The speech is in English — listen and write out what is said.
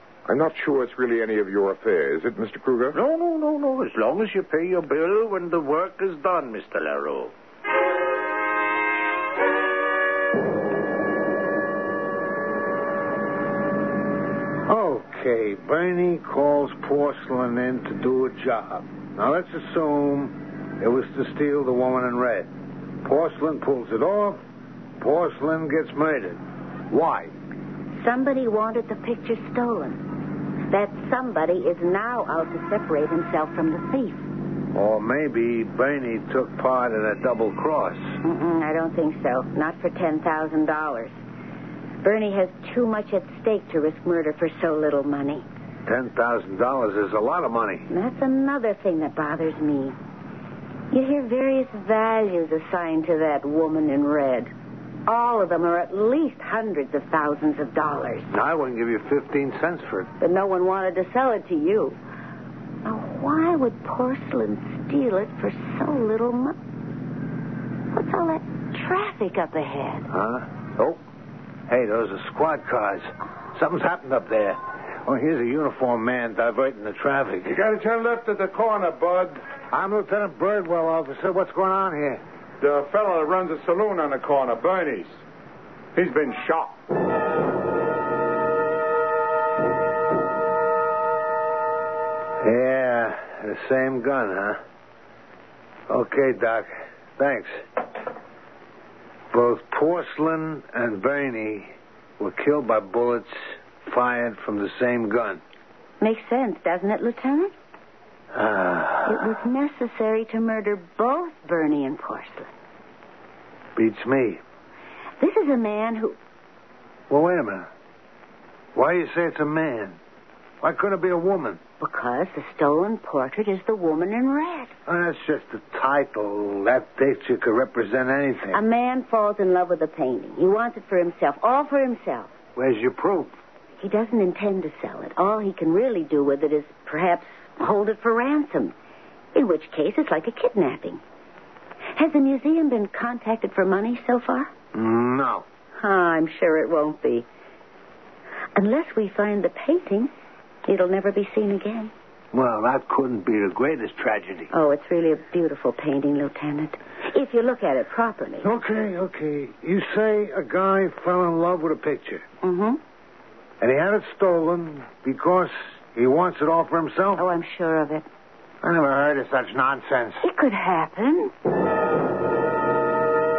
I'm not sure it's really any of your affair, is it, Mr. Kruger? No, no, no, no. As long as you pay your bill when the work is done, Mr. LaRue. Okay, Bernie calls porcelain in to do a job. Now let's assume it was to steal the woman in red. Porcelain pulls it off. Porcelain gets murdered. Why? Somebody wanted the picture stolen. That somebody is now out to separate himself from the thief. Or maybe Bernie took part in a double cross. Mm-mm, Mm-hmm, I don't think so. Not for $10,000. Bernie has too much at stake to risk murder for so little money. Ten thousand dollars is a lot of money. And that's another thing that bothers me. You hear various values assigned to that woman in red. All of them are at least hundreds of thousands of dollars. I wouldn't give you fifteen cents for it. But no one wanted to sell it to you. Now, why would porcelain steal it for so little money? What's all that traffic up ahead? Huh? Oh. Hey, those are squad cars. Something's happened up there. Oh, here's a uniformed man diverting the traffic. You gotta turn left at the corner, Bud. I'm Lieutenant Birdwell, officer. What's going on here? The fellow that runs a saloon on the corner, Bernie's. He's been shot. Yeah, the same gun, huh? Okay, Doc. Thanks. Both Porcelain and Bernie were killed by bullets fired from the same gun. Makes sense, doesn't it, Lieutenant? Ah, It was necessary to murder both Bernie and Porcelain. beats me. This is a man who. Well, wait a minute. Why you say it's a man? Why couldn't it be a woman? Because the stolen portrait is the woman in red. Oh, that's just a title. That picture could represent anything. A man falls in love with a painting. He wants it for himself, all for himself. Where's your proof? He doesn't intend to sell it. All he can really do with it is perhaps hold it for ransom, in which case it's like a kidnapping. Has the museum been contacted for money so far? No. Ah, I'm sure it won't be. Unless we find the painting, it'll never be seen again. Well, that couldn't be the greatest tragedy. Oh, it's really a beautiful painting, Lieutenant. If you look at it properly. Okay, okay. You say a guy fell in love with a picture, Mm-hmm. and he had it stolen because he wants it all for himself? Oh, I'm sure of it. I never heard of such nonsense. It could happen.